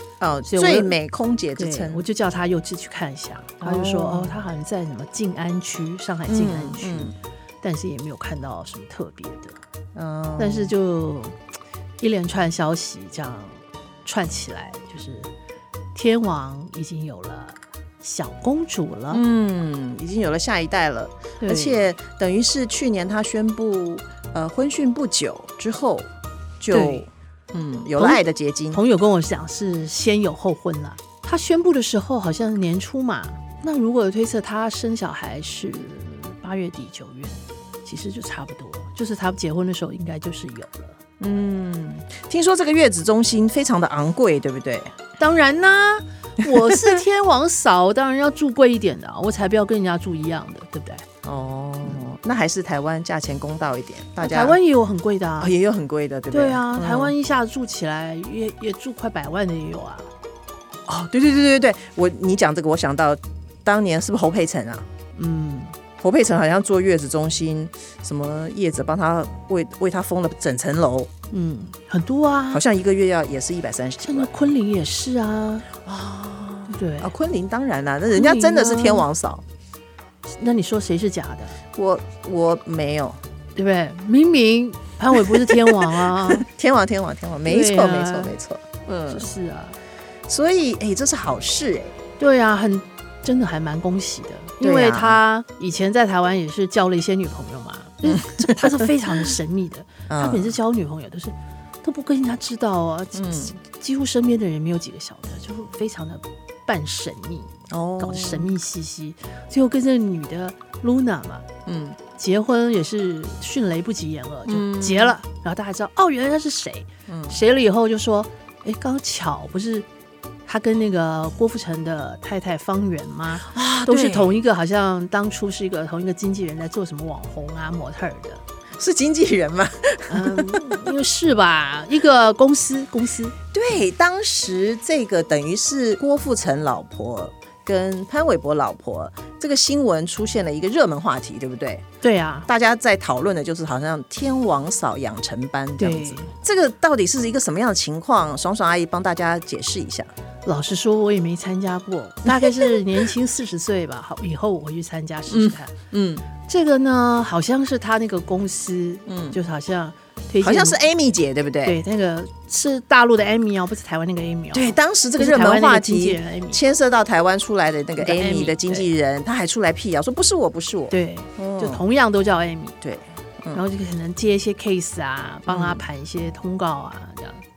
哦，所以我就最美空姐之对，称，我就叫他又去去看一下，他就说哦哦，他好像在什么静安区，上海嗯静安区，嗯但是也没有看到什么特别的。嗯但是就一连串消息这样串起来，就是天王已经有了小公主了，嗯，已经有了下一代了，对而且等于是去年他宣布呃婚讯不久之后就对嗯有了爱的结晶，朋友跟我讲是先有后婚了。她宣布的时候好像是年初嘛，那如果有推测她生小孩是八月底九月，其实就差不多，就是他们结婚的时候应该就是有了。嗯，听说这个月子中心非常的昂贵，对不对？当然啦、我 是天王嫂，当然要住贵一点的啊、我才不要跟人家住一样的，对不对？哦，那还是台湾价钱公道一点，大家哦台湾也有很贵的啊哦、，也有很贵的，对不对？对啊，嗯台湾一下子住起来也也住快百万的也有啊。哦，对对对对对，我你讲这个，我想到当年是不是侯佩岑啊？嗯，侯佩岑好像坐月子中心，什么叶子帮他为为他封了整层楼，嗯，很多啊，好像一个月要也是一百三十几像那万昆凌也是啊，啊对不对？啊！昆凌当然啦，那人啊家真的是天王嫂，那你说谁是假的？我我没有对不对？明明潘玮柏是天王 啊，天王天王天王，没错、对啊没错没错，嗯就，是啊，所以哎、这是好事哎、对啊，很真的还蛮恭喜的，因对为啊他以前在台湾也是交了一些女朋友嘛，就是这 他是非常的神秘的，他每嗯次交女朋友都是都不跟人家知道啊，几几几乎身边的人没有几个晓得，就是非常的半神秘，哦搞得神秘兮兮，最后跟这女的 Luna 嘛。嗯结婚也是迅雷不及掩耳，嗯就结了。然后大家知道，哦，原来他是谁，嗯谁了以后就说，哎，刚巧不是他跟那个郭富城的太太方圆吗？啊都是对同一个，好像当初是一个同一个经纪人在做什么网红啊、模特儿的，是经纪人 嘛？嗯，因为是吧？一个公司公司，对，当时这个等于是郭富城老婆跟潘玮柏老婆这个新闻出现了一个热门话题，对不对？对啊，大家在讨论的就是好像天王嫂养成班这样子对，这个到底是一个什么样的情况？爽爽阿姨帮大家解释一下。老实说，我也没参加过，大概是年轻四十岁吧，好，以后我会去参加试试看。嗯这个呢，好像是他那个公司，嗯，就是好像推荐，好像是 Amy 姐对不对？对那个是大陆的 Amy 哦，不是台湾那个 Amy 哦。对，当时这个就是热台湾门那个话经纪题人 Amy 牵涉到台湾出来的那个那个 Amy Amy，的经纪人，他还出来辟谣说不是我，不是我。对，哦，就同样都叫 Amy，、对嗯然后就可能接一些 case 啊，帮他盘一些通告啊，这样。